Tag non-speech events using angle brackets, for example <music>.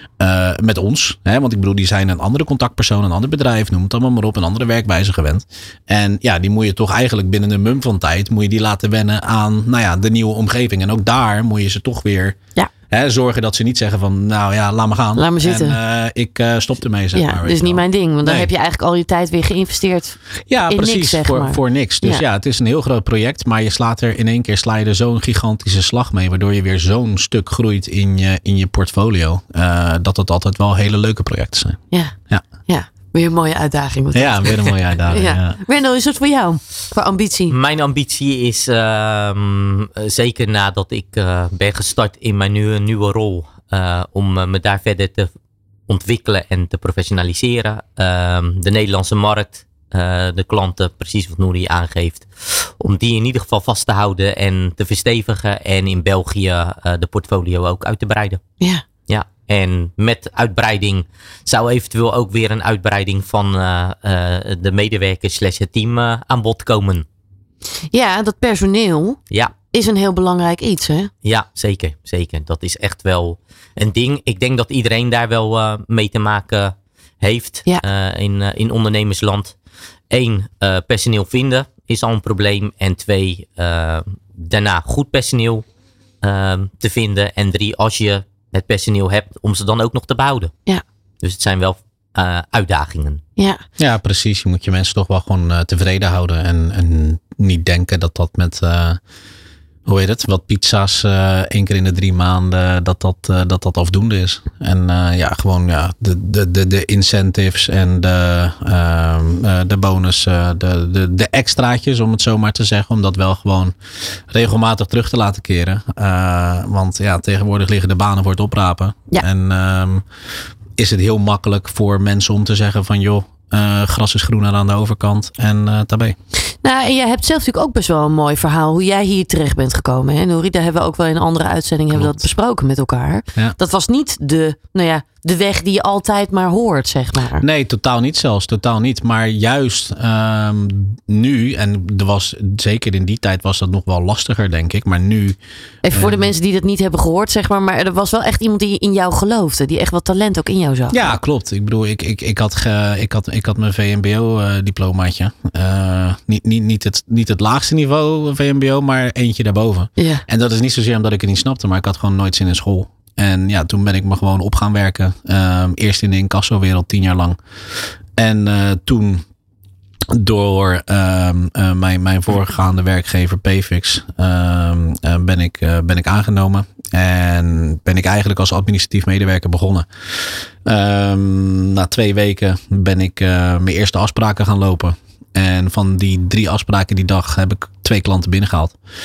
eh, met ons. Hè? Want ik bedoel, die zijn een andere contactpersoon, een ander bedrijf, noem het allemaal maar op, een andere werkwijze gewend. En ja, die moet je toch eigenlijk binnen een mum van tijd, moet je die laten wennen aan nou ja, de nieuwe omgeving. En ook daar moet je ze toch weer Ja. Hè, zorgen dat ze niet zeggen van, nou ja, laat me gaan. Laat me zitten. En eh, ik eh, stop ermee, zeg ja, maar. dus niet wel. mijn ding. Want dan Nee. heb je eigenlijk al je tijd weer geïnvesteerd. Ja, precies. niks, zeg voor, maar. voor niks. Dus Ja. ja. het is een heel groot project. Maar je slaat er in één keer sla je er zo'n gigantische slag mee. Waardoor je weer zo'n stuk groeit in je, in je portfolio. eh, dat het altijd wel hele leuke projecten zijn. Ja, Ja, ja. Weer een mooie uitdaging. wat dat ja weer een mooie uitdaging. <laughs> Ja. Ja. Wendel, is het voor jou? Qua ambitie? Mijn ambitie is ehm, zeker nadat ik eh, ben gestart in mijn nieuwe, nieuwe rol, eh, om eh, me daar verder te ontwikkelen en te professionaliseren. Ehm, de Nederlandse markt, eh, de klanten, precies wat Nouri aangeeft, om die in ieder geval vast te houden en te verstevigen en in België eh, de portfolio ook uit te breiden. Ja. En met uitbreiding zou eventueel ook weer een uitbreiding van eh, eh, de medewerkers slash het team eh, aan bod komen. ja, dat personeel Ja, is een heel belangrijk iets. Hè? ja, zeker, zeker. Dat is echt wel een ding. Ik denk dat iedereen daar wel mee te maken heeft Ja. in, in ondernemersland. eh, personeel vinden is al een probleem. En twee, daarna goed personeel te vinden. En drie, als je het personeel hebt, om ze dan ook nog te behouden. Ja. Dus het zijn wel eh, uitdagingen. Ja, Ja, precies. Je moet je mensen toch wel gewoon eh, tevreden houden. En, en niet denken dat dat met, eh, hoe heet het, wat pizza's eh, één keer in de drie maanden, dat dat, eh, dat, dat afdoende is. En eh, ja, gewoon ja, de, de, de, de incentives en de, ehm, eh, de bonus, eh, de, de, de extraatjes, om het zo maar te zeggen. Om dat wel gewoon regelmatig terug te laten keren. Eh, want ja, tegenwoordig liggen de banen voor het oprapen. Ja. En ehm, is het heel makkelijk voor mensen om te zeggen van joh, eh, gras is groener aan de overkant en eh tabé. Nou, en jij hebt zelf natuurlijk ook best wel een mooi verhaal hoe jij hier terecht bent gekomen. Hè? Nouri, daar hebben we ook wel in een andere uitzending hebben we dat besproken met elkaar. Ja. Dat was niet de, nou ja, de weg die je altijd maar hoort, zeg maar. Nee, totaal niet zelfs. Totaal niet. Maar juist ehm, nu, en er was, zeker in die tijd was dat nog wel lastiger, denk ik. Maar nu, Even voor de Ehm. mensen die dat niet hebben gehoord, zeg maar. Maar er was wel echt iemand die in jou geloofde. Die echt wat talent ook in jou zag. ja, klopt. Ik bedoel, ik, ik, ik, had, ge, ik, had, ik had mijn VMBO-diplomaatje. Eh, niet, niet, niet, het, niet het laagste niveau VMBO, maar eentje daarboven. Ja. En dat is niet zozeer omdat ik het niet snapte, maar ik had gewoon nooit zin in school. En ja, toen ben ik me gewoon op gaan werken. Ehm, eerst in de incassowereld tien jaar lang. En eh, toen door ehm, eh, mijn, mijn voorgaande werkgever Payfix ehm, eh, ben, ik, ben ik aangenomen. En ben ik eigenlijk als administratief medewerker begonnen. Na twee weken ben ik mijn eerste afspraken gaan lopen. En van die drie afspraken die dag heb ik twee klanten binnengehaald.